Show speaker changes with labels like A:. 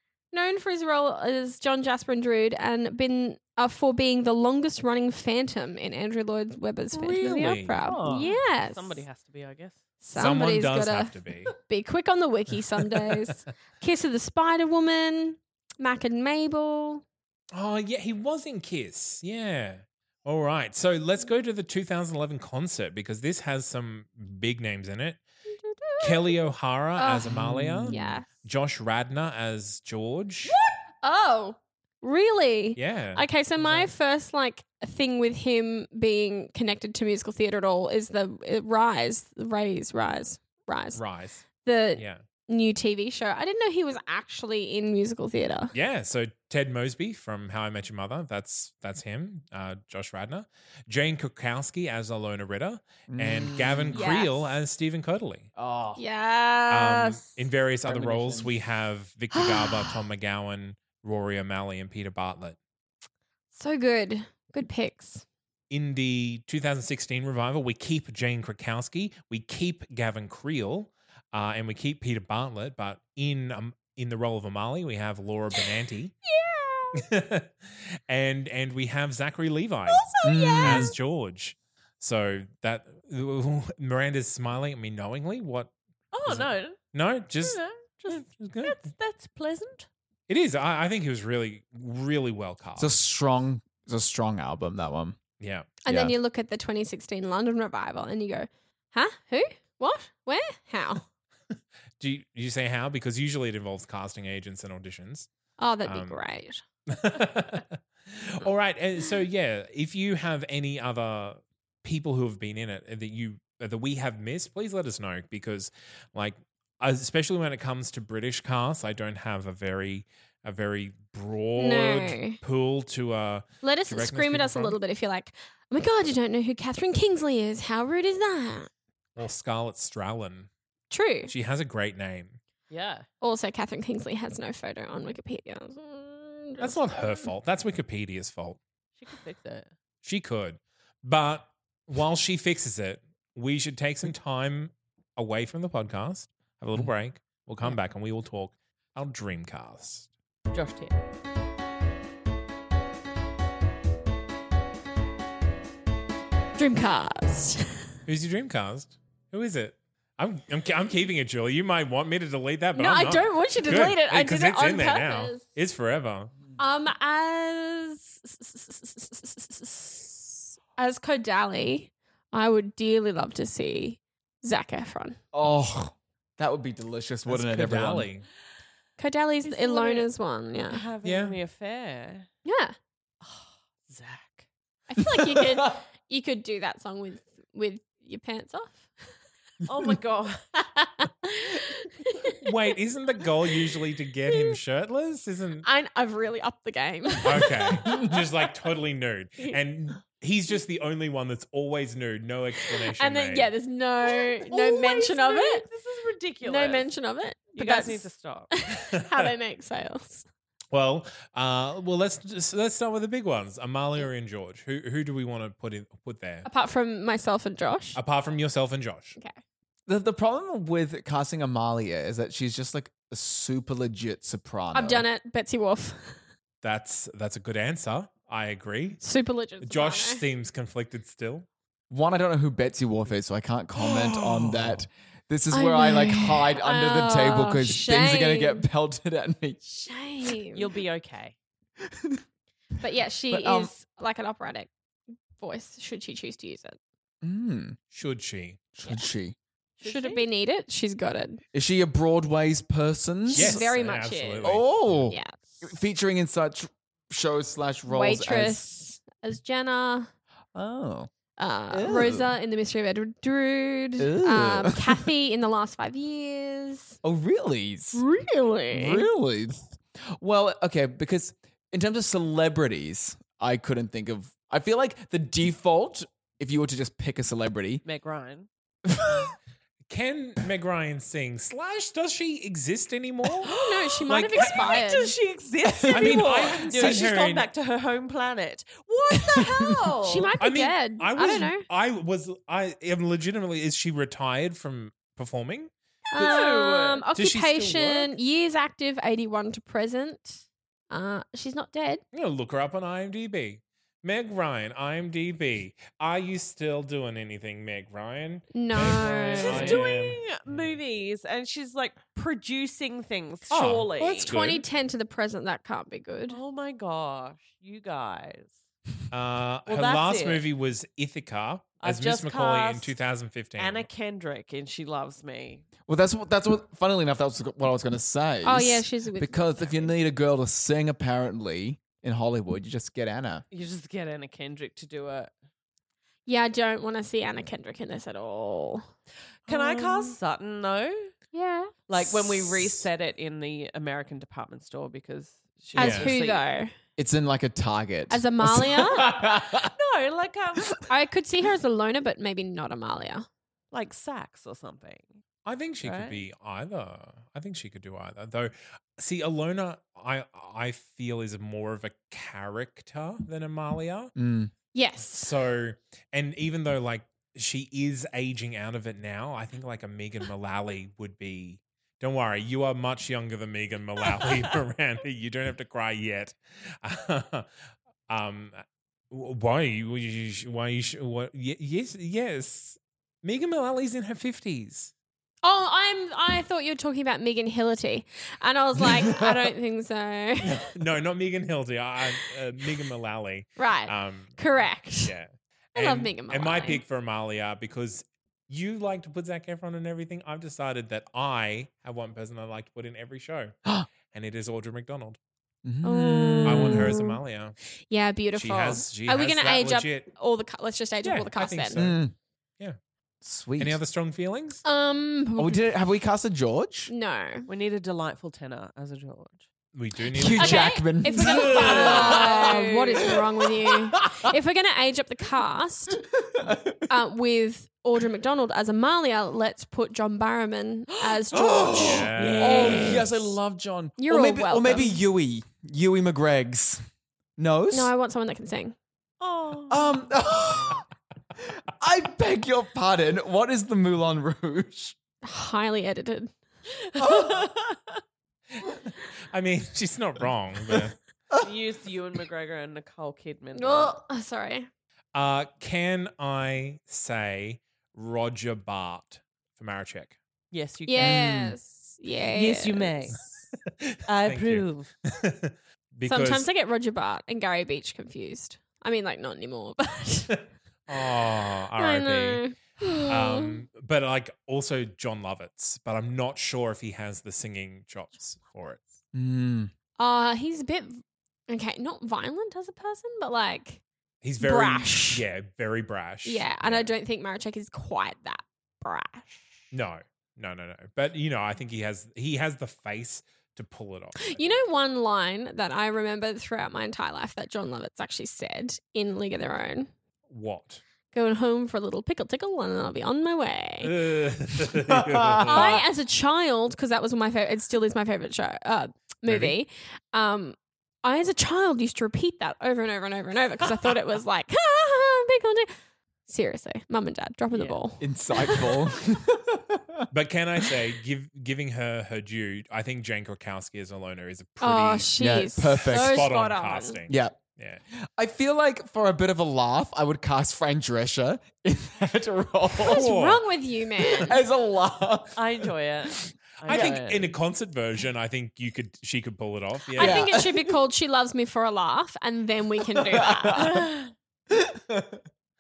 A: Known for his role as John Jasper and Drood and been uh, for being the longest running Phantom in Andrew Lloyd Webber's Phantom of the
B: Really?
A: Opera.
C: Oh.
A: yes.
C: Somebody has to be, I guess.
A: Somebody's
B: Someone does
A: gotta
B: have to be.
A: be quick on the wiki some days. Kiss of the Spider Woman, Mac and Mabel.
B: Oh yeah, he was in Kiss. Yeah. All right. So let's go to the 2011 concert because this has some big names in it. Kelly O'Hara as
A: Oh,
B: Amalia.
A: Yes.
B: Josh Radner as George.
A: Oh, really?
B: Yeah.
A: Okay, so my first like thing with him being connected to musical theater at all is the uh, Rise, Ray's Rise, Rise,
B: Rise.
A: the
B: Yeah.
A: new TV show. I didn't know he was actually in musical theater.
B: Yeah. So Ted Mosby from How I Met Your Mother. That's that's him. Uh, Josh Radner. Jane Krakowski as Alona Ritter.
D: Mm,
B: And Gavin
A: Yes. Uh,
B: Creel as Stephen Cotley.
D: Oh.
B: Um,
A: Yes.
B: in various other roles,
D: Premonition.
B: we have Victor Garber, Tom McGowan, Rory O'Malley, and Peter Bartlett.
A: so good. Good picks.
B: in the 2016 revival, we keep Jane Krakowski, we keep Gavin Creel, uh, and we keep Peter Bartlett. But in um, in the role of Amali, we have Laura Benanti,
A: Yeah.
B: and and we have Zachary Levi
A: Also,
D: Mm.
B: as
A: yes.
B: George. So that Miranda's smiling at me knowingly. What?
C: Oh
B: Is it-
C: no,
B: No, just
C: no, just
B: just good.
C: that's that's pleasant.
B: It is. I, I think he was really, really well
D: It's a
B: cast.
D: strong, it's a strong album. That one.
B: Yeah.
A: And then
D: Yeah.
A: you look at the 2016 London revival and you go, huh? Who? What? Where? How?
B: Do you, you say how? Because usually it involves casting agents and auditions.
A: Oh, that'd
B: Um,
A: be great.
B: All right. uh, So yeah, if you have any other people who have been in it that you that we have missed, please let us know because, like, especially when it comes to British casts, I don't have a very a very broad
A: No.
B: pool to uh
A: Let us
B: Do you reckon
A: scream
B: those
A: at
B: people
A: us a
B: from-
A: little bit if you're like, oh my God, you don't know who Catherine Kingsley is. How rude is that?
B: well Scarlett Strallen.
A: True.
B: She has a great name.
C: Yeah.
A: also, Catherine Kingsley has no photo on Wikipedia. Mm,
B: That's
A: just-
B: not her fault. That's Wikipedia's fault.
C: She could fix it.
B: She could. But while she fixes it, we should take some time away from the podcast, have a little break. We'll come back and we will talk our Dreamcast.
C: Josh Tier.
A: Dreamcast.
B: Who's your Dreamcast? Who is it? I'm, I'm, I'm keeping it, Julie. You might want me to delete that, but
A: no,
B: I'm
A: I
B: not.
A: don't want you to
B: Good.
A: delete it. I
B: 'Cause
A: did it
B: it's
A: on
B: in there now.
A: purpose.
B: It's forever.
A: Um, as as Kodali, I would dearly love to see Zac Efron.
D: Oh, that would be delicious, wouldn't
B: That's
D: it, everyone?
B: Kodali.
A: Kodali's
C: Is he one of-
A: Ilona's one, yeah,
C: Having
B: Yeah.
C: the affair.
A: yeah.
C: Zach.
A: I feel like you could you could do that song with with your pants
C: Oh my god.
A: off.
B: Wait, isn't the goal usually to get him shirtless? Isn't
A: I, I've really upped the game.
B: okay? Just like totally nude and he's just the only one that's always nude, no explanation.
A: And then
B: made.
A: yeah, there's no no
C: Always
A: mention of
C: nude?
A: it.
C: This is ridiculous.
A: No mention of it.
C: You
A: But
C: guys
A: that's
C: need to stop.
A: how they make sales.
B: Well, uh, well, let's just, let's start with the big ones. Amalia and George. Who who do we want to put in put there?
A: Apart from myself and Josh.
B: Apart from yourself and Josh.
A: Okay.
D: The, the problem with casting Amalia is that she's just like a super legit soprano.
A: I've done it. Betsy Wolf.
B: That's that's a good answer. I agree.
A: Super legit.
B: Josh
A: soprano.
B: seems conflicted still.
D: One, I don't know who Betsy Wolf is, so I can't comment on that. This is
A: I
D: where I like
A: know.
D: hide under the table
A: Oh,
D: because things are gonna get
A: shame.
D: pelted at me.
A: Shame.
C: You'll be okay.
A: but yeah, she
D: But, um,
A: is like an operatic voice, should she choose to use it.
D: Mm,
B: Should she?
D: should she?
A: Should,
C: Should
A: it
C: she?
A: be needed? She's got it.
D: Is she a Broadway's person?
A: Yes. Very much it.
D: Oh,
A: Yes.
D: featuring in such shows slash roles. As,
A: Waitress as, Jenna.
D: oh,
A: Uh,
D: Ooh.
A: Rosa in The Mystery of Edward Drood.
D: Ooh.
A: Um, Kathy in The Last Five Years.
D: oh, really?
A: Really?
D: Really? Well, okay, because in terms of celebrities, I couldn't think of. I feel like the default, if you were to just pick a celebrity,
C: Meg Ryan.
B: Can Meg Ryan sing? Slash, does she exist anymore?
A: No, she might
B: Like,
A: have expired.
C: Does she exist
B: I mean,
C: anymore?
B: I haven't
C: Dude,
B: seen
C: she's
B: her
C: gone
B: in-
C: back to her home planet. What the hell?
A: She might be
B: I mean,
A: dead.
B: I
A: I,
B: was,
A: don't know.
B: I was, I am legitimately. Is she retired from performing?
A: Um,
B: uh, Does she still
A: occupation,
B: work?
A: years active, 81 to present. Uh, she's not dead.
B: I'm gonna look her up on IMDb. Meg Ryan, IMDb. Are you still doing anything, Meg Ryan?
A: No.
B: Ryan,
C: She's
B: I
C: doing
B: am-
C: movies and she's like producing things.
B: Oh,
C: Surely.
B: well, that's good.
A: 2010 to the present. That can't be good.
C: Oh my gosh, you guys.
B: Uh,
C: Well,
B: her
C: that's
B: last
C: it.
B: movie was Ithaca
C: I've
B: as Miss
C: just
B: Macaulay in
C: cast
B: 2015.
C: Anna Kendrick and She Loves Me.
D: well, that's what that's what. Funnily enough, that's what I was going to say.
A: Oh, yeah, she's with
D: because if you need a girl to sing, apparently in Hollywood, you just get Anna.
C: You just get Anna Kendrick to do it.
A: Yeah, I don't want to see Anna Kendrick in this at all.
C: Can I
B: Um,
C: cast Sutton though?
A: Yeah.
C: Like when we reset it in the American department store because she
A: As
C: was
B: Yeah.
A: who
C: asleep.
A: though?
D: It's in like a Target
A: As Amalia?
C: No, like um
A: I could see her as Alona, but maybe not Amalia.
C: like Sax or something.
B: I think she could
C: Right?
B: be either. I think she could do either. Though, see, Alona, I I feel is more of a character than Amalia.
D: Mm.
A: Yes.
B: So, and even though like she is aging out of it now, I think like a Megan Mullally would be. Don't worry, you are much younger than Megan Mullally, Miranda. You don't have to cry yet. um, w- why? you- you- you- Why? you sh- What? ye- Yes, yes. Megan Mullally's in her fifties.
A: Oh, I'm. I thought you were talking about Megan Hillerty, and I was like, I don't think so.
B: no, not Megan Hildy. I, I- uh, Megan Mullally.
A: right.
B: Um,
A: Correct.
B: Yeah.
A: I love Megan
B: And my
A: Mullally.
B: pick for Amalia, because you like to put Zac Efron in everything, I've decided that I have one person I like to put in every show. and it is Audra McDonald.
A: Oh.
D: Mm.
B: I want her as
A: Ooh.
B: Amalia.
A: Yeah, Mm, beautiful.
B: She has she
A: Are we
B: has
A: gonna
B: that
A: age
B: legit.
A: up all the? Ca- let's just age
B: Yeah,
A: up all the
B: I
A: cast
B: think
A: then.
B: so.
D: Mm.
B: Yeah.
D: Sweet.
B: Any other strong feelings?
A: Um.
D: Oh, we did. Have we casted George?
A: no.
C: We need a delightful tenor as a George.
B: we do need
D: Hugh
A: Okay,
D: Jackman.
A: If we're gonna, Oh, what is wrong with you? If we're going to age up the cast uh, with Audra McDonald as Amalia, let's put John Barrowman as George.
D: Oh
B: Yes.
D: yes, I love John.
A: You're
D: or
A: all
D: maybe, Or maybe
A: welcome.
D: Yui, Yui McGreg's nose.
A: No, I want someone that can sing.
C: Oh,
D: Um, I beg your pardon. What is the Moulin Rouge?
A: Highly edited.
B: I mean, she's not wrong. But,
C: use Ewan McGregor and Nicole Kidman.
A: Oh, sorry.
B: uh, can I say Roger Bart for Marachek?
C: Yes, you
A: Yes. Yes.
C: Yes, you may. I
B: Thank you.
C: approve.
B: because
A: Sometimes I get Roger Bart and Gary Beach confused. I mean, like, not anymore, but
B: oh,
A: I
B: RIP.
A: know. Mm.
B: Um, but like also John Lovitz, but I'm not sure if he has the singing chops for it.
D: Mm.
A: uh, he's a bit, okay, not violent as a person, but like,
B: He's very
A: Brash.
B: Yeah, very brash.
A: Yeah, and I don't think Maracek is quite that brash.
B: No, no, no, no. But you know, I think he has he has the face to pull it off. I
A: You
B: think.
A: know, one line that I remember throughout my entire life that John Lovitz actually said in League of Their Own
B: What?
A: Going home for a little pickle tickle and I'll be on my way.
B: I
A: I, as a child, because that was my favorite, it still is my favorite show, uh, movie. Um, I, as a child, used to repeat that over and over and over and over because I thought it was like, "Ha, ha, ha, big old day." seriously, mum and dad dropping the ball.
D: Insightful.
B: But can I say, give, giving her her due, I think Jane Krakowski as Alona is a pretty
A: Oh, she's
D: Yeah, perfect.
A: so
B: spot on
A: spot on.
B: casting.
D: yeah.
B: Yeah.
D: I feel like for a bit of a laugh, I would cast Fran Drescher in that
A: What's
D: role
B: Cool.
A: wrong with you, man?
D: as a laugh.
C: I enjoy it.
B: I think
C: enjoy
B: in a concert version, I think you could she could pull it off. Yeah.
A: I think it should be called "She Loves Me for a Laugh," and then we can do that.